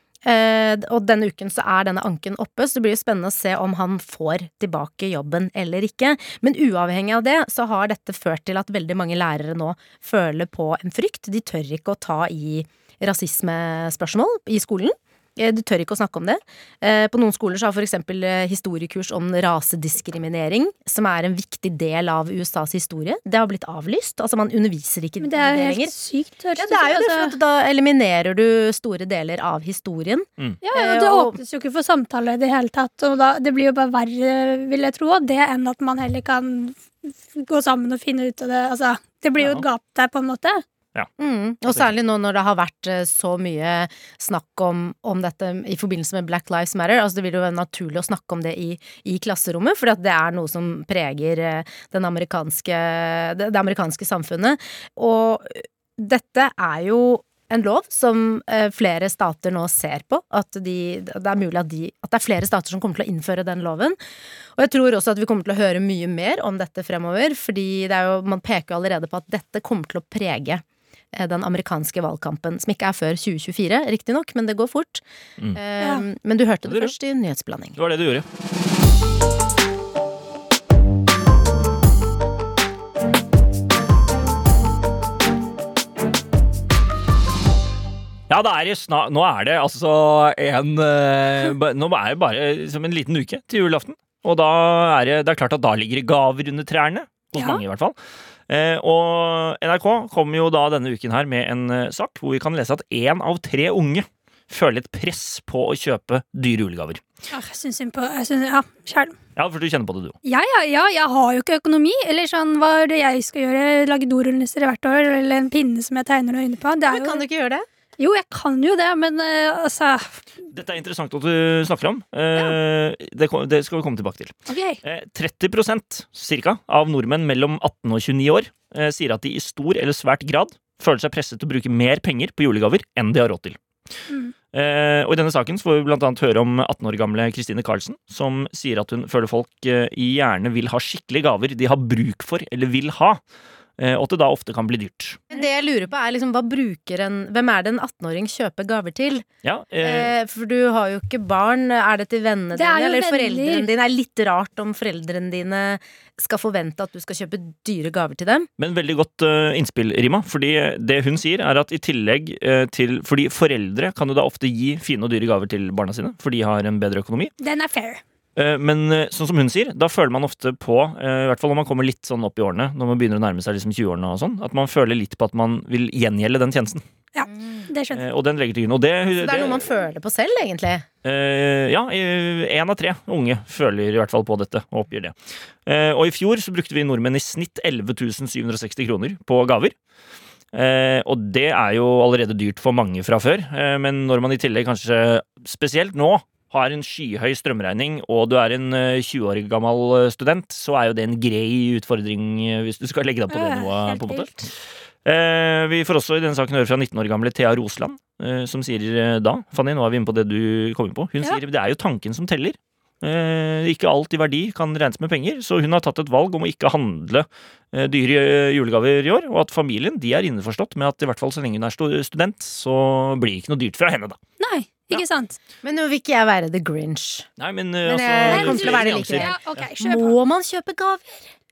Eh, og denne uken så er denne anken oppe, så det blir jo spennende å se om han får tilbake jobben eller ikke. Men uavhengig av det så har dette ført til at veldig mange lærere nå føler på en frykt. De tør ikke å ta i rasismespørsmål i skolen. Eh, Du tør ikke å snakke om det. Eh, På noen skoler så har f.eks. historiekurs om rasediskriminering, som er en viktig del av USAs historie, det har blitt avlyst. Altså man underviser ikke Men det er jo lenger. helt sykt. høres Ja, det er jo ut det, som. altså for at da eliminerer du store deler av historien. Ja, og det Eh, og- åpnes jo ikke for samtale i det hele tatt. Og da, det blir jo bare verre, vil jeg tro, av det enn at man heller kan f- gå sammen og finne ut av det. Altså, det blir jo Ja. et gap der, på en måte. Mm. Og særlig nå når det har vært eh, så mye snakk om, om dette i forbindelse med Black Lives Matter. Altså det vil jo være naturlig å snakke om det i, i klasserommet, for det er noe som preger eh, den amerikanske, det, det amerikanske samfunnet. Og eh, dette er jo en lov som eh, flere stater nå ser på, at, de, det er mulig at, de, at det er flere stater som kommer til å innføre den loven. Og jeg tror også at vi kommer til å høre mye mer om dette fremover, fordi det er jo, man peker jo allerede på at dette kommer til å prege eh, den amerikanske valgkampen, som ikke er før 2024, riktignok, men det går fort. Eh, Ja. Men du hørte Det det er først i Nyhetsblanding. Det var det du gjorde. Ja, det er jo sna- nå er det altså en eh, ba- Nå er det bare som en liten uke til julaften. Og da er det, det er klart at da ligger det gaver under trærne. Hos Ja. mange, i hvert fall. Eh, og NRK kommer jo da denne uken her med en eh, sak hvor vi kan lese at én av tre unge føler et press på å kjøpe dyre julegaver. Ja, jeg syns synd på jeg synes, Ja, sjæl. Ja, for du kjenner på det, du òg. Ja, ja, ja, jeg har jo ikke økonomi. Eller sånn, hva er det jeg skal gjøre? Lage dorullnisser hvert år? Eller en pinne som jeg tegner noen øyne på? Det er Men kan du jo, ikke gjøre det? jo, jeg kan jo det, men eh, altså Dette er interessant at du snakker om. Eh, det, kom- det skal vi komme tilbake til. Ok. Eh, 30 cirka, av nordmenn mellom 18 og 29 år eh, sier at de i stor eller svært grad føler seg presset til å bruke mer penger på julegaver enn de har råd til. Mm. Eh, og I denne saken så får vi blant annet høre om 18 år gamle Kristine Karlsen, som sier at hun føler folk eh, gjerne vil ha skikkelige gaver de har bruk for eller vil ha, eh, og at det da ofte kan bli dyrt. Men det jeg lurer på er liksom, hva bruker en, hvem er det en 18-åring kjøper gaver til? Ja, eh, Eh, for du har jo ikke barn. Er det til vennene Det er dine? jo Eller venner. foreldrene dine? Det er litt rart om foreldrene dine skal forvente at du skal kjøpe dyre gaver til dem. Men veldig godt eh, innspill, Rima. Fordi eh, det hun sier er at i tillegg eh, til Fordi foreldre kan jo da ofte gi fine og dyre gaver til barna sine, for de har en bedre økonomi. Den er fair. Eh, men eh, sånn som hun sier, da føler man ofte på, eh, i hvert fall når man kommer litt sånn opp i årene, når man begynner å nærme seg liksom 20-årene og sånn, at man føler litt på at man vil gjengjelde den tjenesten. Mm. Det skjønner jeg. Eh, og den legger til grunn. Og det, Så det er noe man føler på selv, egentlig. Eh, ja, én av tre unge føler i hvert fall på dette og oppgir det. Eh, og i fjor så brukte vi nordmenn i snitt 11 760 kroner på gaver. Eh, og det er jo allerede dyrt for mange fra før, eh, men når man i tillegg kanskje spesielt nå har en skyhøy strømregning, og du er en eh, 20 år gammel eh, student, så er jo det en grei utfordring eh, hvis du skal legge deg på det Ja, nivået. helt på en måte. vilt. Eh, vi får også i denne saken høre fra 19 år gamle Thea Rosland, eh, som sier eh, da Fanny, nå er vi inne på det du kom inn på. Hun Ja. sier det er jo tanken som teller. Eh, ikke alt i verdi kan regnes med penger, så hun har tatt et valg om å ikke handle eh, dyre eh, julegaver i år, og at familien de er innforstått med at i hvert fall så lenge hun er stu- student, så blir det ikke noe dyrt fra henne, da. Eh, Nei, ikke sant? Men nå vil ikke jeg være the grinch. Nei, men, eh, Men, altså, eh, det kommer til å være det nyanser. likevel. Ja, ok, kjør på. Må man kjøpe gaver?